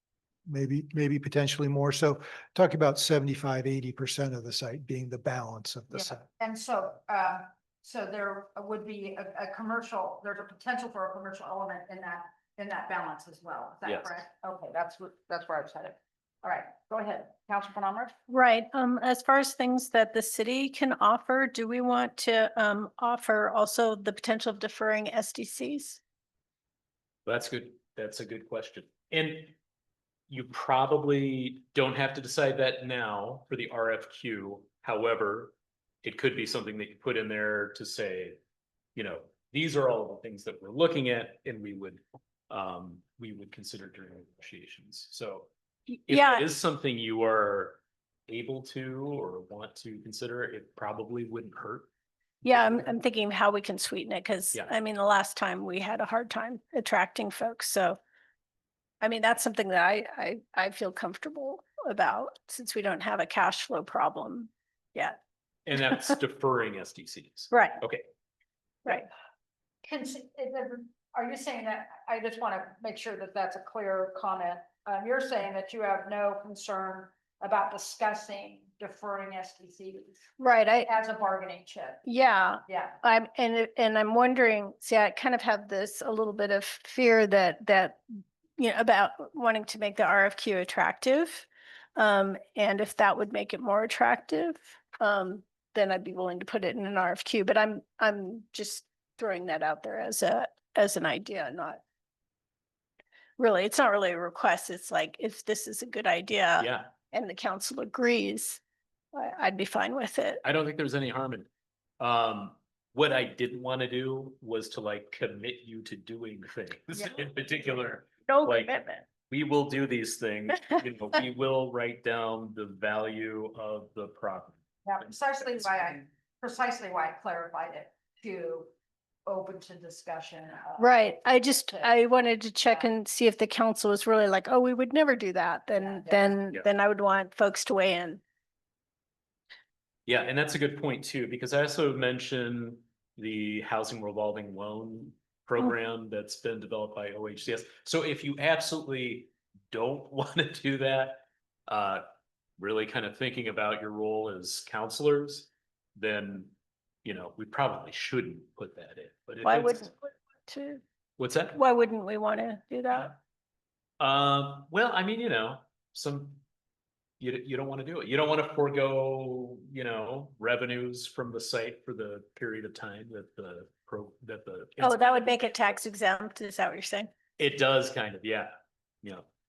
maybe, maybe potentially more. So talking about 75, 80 percent of the site being the balance of the Yeah. site. And so, uh, so there would be a, a commercial, there's a potential for a commercial element in that, in that balance as well. Is that Yes. correct? Okay, that's what, that's where I was headed. All right, go ahead, Councilman Palmer. Right, um, as far as things that the city can offer, do we want to, um, offer also the potential of deferring SDCs? That's good. That's a good question. And you probably don't have to decide that now for the RFQ. However, it could be something that you put in there to say, you know, these are all the things that we're looking at and we would um, we would consider during negotiations. So Y- if Yeah, it is something you are able to or want to consider, it probably wouldn't hurt. yeah, I'm, I'm thinking of how we can sweeten it, because, Yeah. I mean, the last time we had a hard time attracting folks, so. I mean, that's something that I, I, I feel comfortable about, since we don't have a cash flow problem. And that's deferring SDCs. Right. Okay. Right, Can, s- is there- are you saying that, I just want to make sure that that's a clear comment. Um, you're saying that you have no concern about discussing deferring SDCs right, I, as a bargaining chip. yeah, Yeah, I'm, and, it- and I'm wondering, see, I kind of have this, a little bit of fear that, that, you know, about wanting to make the RFQ attractive. Um, and if that would make it more attractive, um, then I'd be willing to put it in an RFQ, but I'm, I'm just throwing that out there as a, as an idea, not really, it's not really a request. It's like, if this is a good idea Yeah, and the council agrees, I, I'd be fine with it. I don't think there's any harm in it. Um, what I didn't want to do was to like commit you to doing things Yeah. in particular. No Like- commitment. We will do these things, you know, we will write down the value of the property. yeah, precisely why I, precisely why I clarified it to open to discussion. uh, of- Right, I just, to- I wanted to check Yeah. and see if the council was really like, oh, we would never do that, then, yeah. then, Yeah. then I would want folks to weigh in. Yeah, and that's a good point too, because I also mentioned the housing revolving loan Oh. program that's been developed by OHCS. So if you absolutely don't want to do that, uh, really kind of thinking about your role as counselors, then, you know, we probably shouldn't put that in. But if Why it's- wouldn't, we want to, What's that? why wouldn't we want to do that? Um, well, I mean, you know, some, you, d- you don't want to do it. You don't want to forego, you know, revenues from the site for the period of time that the pro, that the. Oh, that would make it tax exempt, is that what you're saying? It does kind of, yeah. You know,